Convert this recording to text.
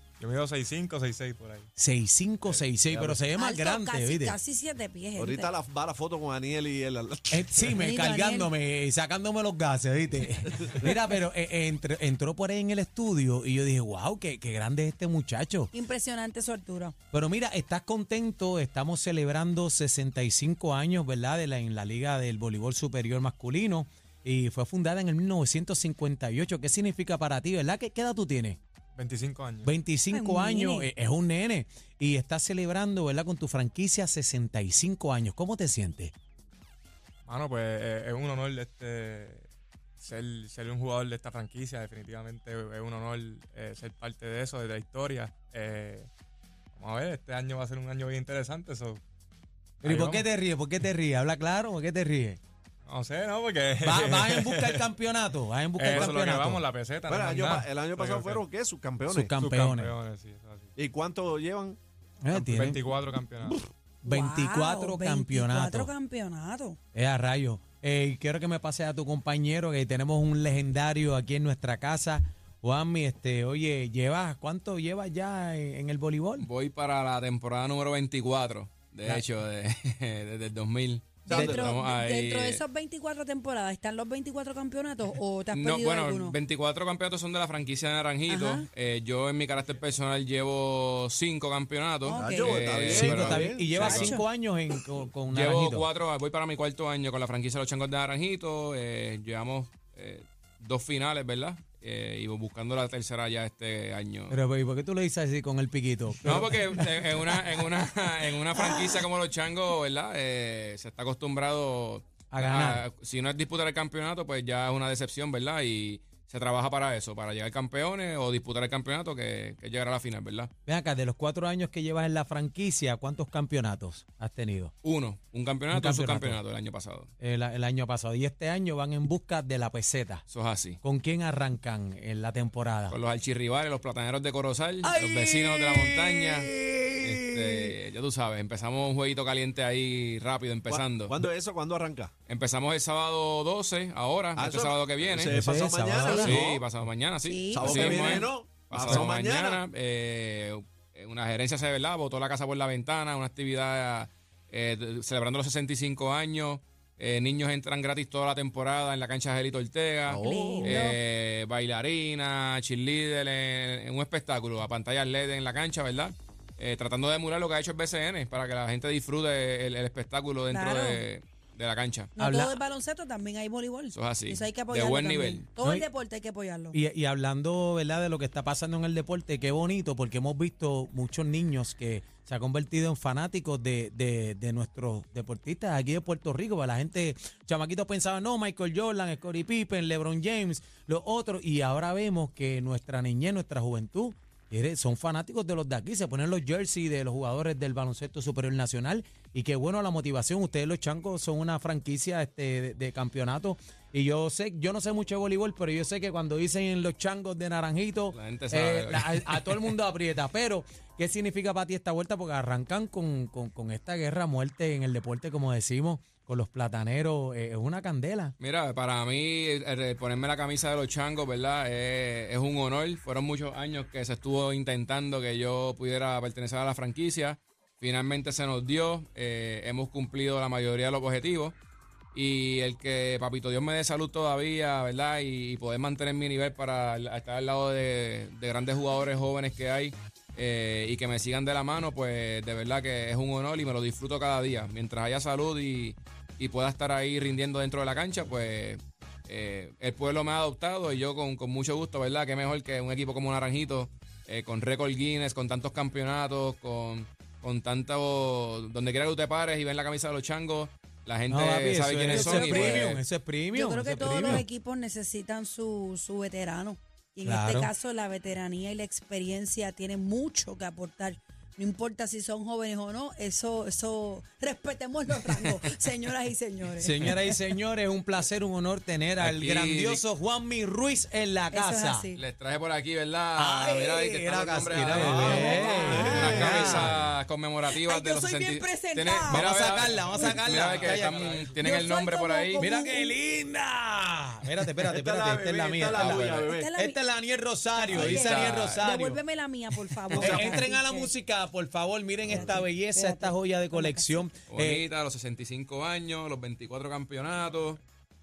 Yo mido 6'5, 6'6 por ahí. 6'5, 6'6, pero se ve más Alto, grande, casi, ¿viste? Casi siete pies. gente. este? Ahorita la, va la foto con Aniel y él. al- Eh, Sí, me Bienvenido, cargándome y sacándome los gases, ¿viste? Mira, pero eh, eh, entró- entró por ahí en el estudio y yo dije, wow, qué, qué grande es este muchacho. Impresionante su altura. Pero mira, estás contento, estamos celebrando 65 años, ¿verdad? De la, en la Liga del Voleibol Superior Masculino y fue fundada en el 1958. ¿Qué significa para ti, verdad? ¿Qué, qué edad tú tienes? 25 años. 25 Ay, años, nene. eh, es un nene. Y estás celebrando, ¿verdad? Con tu franquicia 65 años. ¿Cómo te sientes? Mano, pues eh, es un honor este, ser, ser un jugador de esta franquicia. Definitivamente es un honor eh, ser parte de eso, de la historia. Eh, vamos a ver, este año va a ser un año bien interesante. So, Pero ¿y ahí por qué vamos. te ríes? ¿Por qué te ríes? ¿Habla claro? ¿Por qué te ríes? No sé, ¿no? Porque. Va- Vas en busca del campeonato, vas en busca del eso es lo que campeonato. vamos, la peseta. Bueno, no el más año, nada. pa- el año Pero pasado que- fueron, ¿qué? Sus campeones. Subcampeones. subcampeones, sí, eso es así. ¿Y cuánto llevan? Eh, tienen 24 campeonatos. 24 Wow, 24 campeonatos. campeonatos. Es a rayo. Eh, y quiero que me pase a tu compañero, que tenemos un legendario aquí en nuestra casa. Juanmi, este, oye, ¿llevas cuánto llevas ya en, en el voleibol? Voy para la temporada número 24, de hecho, de- desde el 2000. Dentro, Estamos ahí, dentro de eh, esas 24 temporadas, ¿están los 24 campeonatos o te has no, perdido bueno, alguno? 24 campeonatos son de la franquicia de Naranjito. Ajá. Eh, yo en mi carácter personal llevo 5 campeonatos. Eh, Ok. yo, Ah, está bien, Cinco, pero está bien. Y llevas Chacho. cinco años en, con, con Llevo Naranjito. 4, voy para mi cuarto año con la franquicia de los Changos de Naranjito. Eh, llevamos eh, dos finales, ¿verdad? Eh, y buscando la tercera ya este año. Pero, ¿y por qué tú lo dices así con el piquito? No, porque en- en una, en una, en una franquicia como los changos, ¿verdad? Eh, se está acostumbrado A ganar. si no es disputar el campeonato, pues ya es una decepción, ¿verdad? Y se trabaja para eso, para llegar campeones o disputar el campeonato que, que llegará a la final, ¿verdad? Ven acá, de los cuatro años que llevas en la franquicia, ¿cuántos campeonatos has tenido? Uno, Un un campeonato, un, campeonato. subcampeonato el año pasado. el, el año pasado. Y este año van en busca de la peseta. Eso es así. ¿Con quién arrancan en la temporada? Con los archirrivales, los plataneros de Corozal, los vecinos de la montaña. Este, ya tú sabes, empezamos un jueguito caliente ahí rápido, ¿Cu- empezando. ¿Cuándo es eso? ¿Cuándo arranca? Empezamos el sábado 12, ahora, Ah, este eso- sábado que viene. Ese es Ese pasado es sábado. mañana. Ah, Sí, ¿no? pasado mañana, sí. Sí. Sábado Así que mismo viene, es. ¿no? Pasado, Pasado mañana, mañana. eh, una gerencia se ¿verdad? botó la casa por la ventana, una actividad eh, de- celebrando los 65 años. eh, niños entran gratis toda la temporada en la cancha de Angelito Ortega. Oh. Lindo. Eh, bailarina, cheerleader, eh, en, en un espectáculo, a pantalla LED en la cancha, ¿verdad? Eh, tratando de emular lo que ha hecho el BCN para que la gente disfrute el, el espectáculo dentro Claro. de, de la cancha. no Habla- todo es baloncesto, también hay voleibol. Eso es así, Eso hay que de apoyarlo. buen también. nivel. Todo No, el y- deporte hay que apoyarlo. Y, y hablando ¿verdad? de lo que está pasando en el deporte, qué bonito, porque hemos visto muchos niños que se han convertido en fanáticos de, de- de nuestros deportistas aquí de Puerto Rico. Para la gente, chamaquitos pensaban, no, Michael Jordan, Scottie Pippen, LeBron James, los otros. Y ahora vemos que nuestra niñez, nuestra juventud, quiere- son fanáticos de los de aquí. Se ponen los jerseys de los jugadores del baloncesto superior nacional. Y qué bueno la motivación. Ustedes, los chancos, son una franquicia este, de, de campeonato. Y yo sé, yo no sé mucho de voleibol, pero yo sé que cuando dicen los changos de naranjito, eh, La gente sabe. la- a, a todo el mundo aprieta. Pero, ¿qué significa para ti esta vuelta? Porque arrancan con, con- con esta guerra a muerte en el deporte, como decimos, con los plataneros, eh, es una candela. Mira, para mí eh, eh, ponerme la camisa de los changos, ¿verdad? Eh, es un honor. Fueron muchos años que se estuvo intentando que yo pudiera pertenecer a la franquicia. Finalmente se nos dio. Eh, hemos cumplido la mayoría de los objetivos. Y el que Papito Dios me dé salud todavía, ¿verdad? Y, y poder mantener mi nivel para al- estar al lado de, de grandes jugadores jóvenes que hay eh, y que me sigan de la mano, pues de verdad que es un honor y me lo disfruto cada día. Mientras haya salud y, y pueda estar ahí rindiendo dentro de la cancha, pues eh, el pueblo me ha adoptado y yo con, con mucho gusto, ¿verdad? Qué mejor que un equipo como Naranjito, eh, con récord Guinness, con tantos campeonatos, con, con tanto... Donde quiera que usted pares y ven la camisa de los changos, la gente No, papi, sabe eso quiénes es, eso son. es y, pues, premium, eso es Yo premium. creo eso que es todos premium. los equipos necesitan su, su veterano. Y en Claro. este caso, la veteranía y la experiencia tienen mucho que aportar. No importa si son jóvenes o no, eso, eso, respetemos los rangos, señoras y señores. Señoras y señores, un placer, un honor tener al Aquí- grandioso Juanmi Ruiz en la Eso es casa. así. Les traje por aquí, ¿verdad? Ay, mira ahí que mira, están los nombres mira, ahí. bebé. Unas Ay. cabezas conmemorativas Ay, de yo los soy 60. bien presentada. Tienen- Vamos a mira, sacarla, vamos a sacarla. mira que Calla, están- calla. tienen Yo el soy nombre por como- ahí. como- Mira qué linda. Espérate, Esta espérate, es la espérate. Esta es la bebé, mía. esta es la tuya, bebé. Esta es la Esta es la Aniel Rosario, Oye, dice Aniel Rosario. Devuélveme la mía, por favor. Eh, Entren a la Cacique. música, por favor. Miren esta Espérate, belleza, espérate. esta joya de colección. Eh, Bonita, los 65 años, los 24 campeonatos.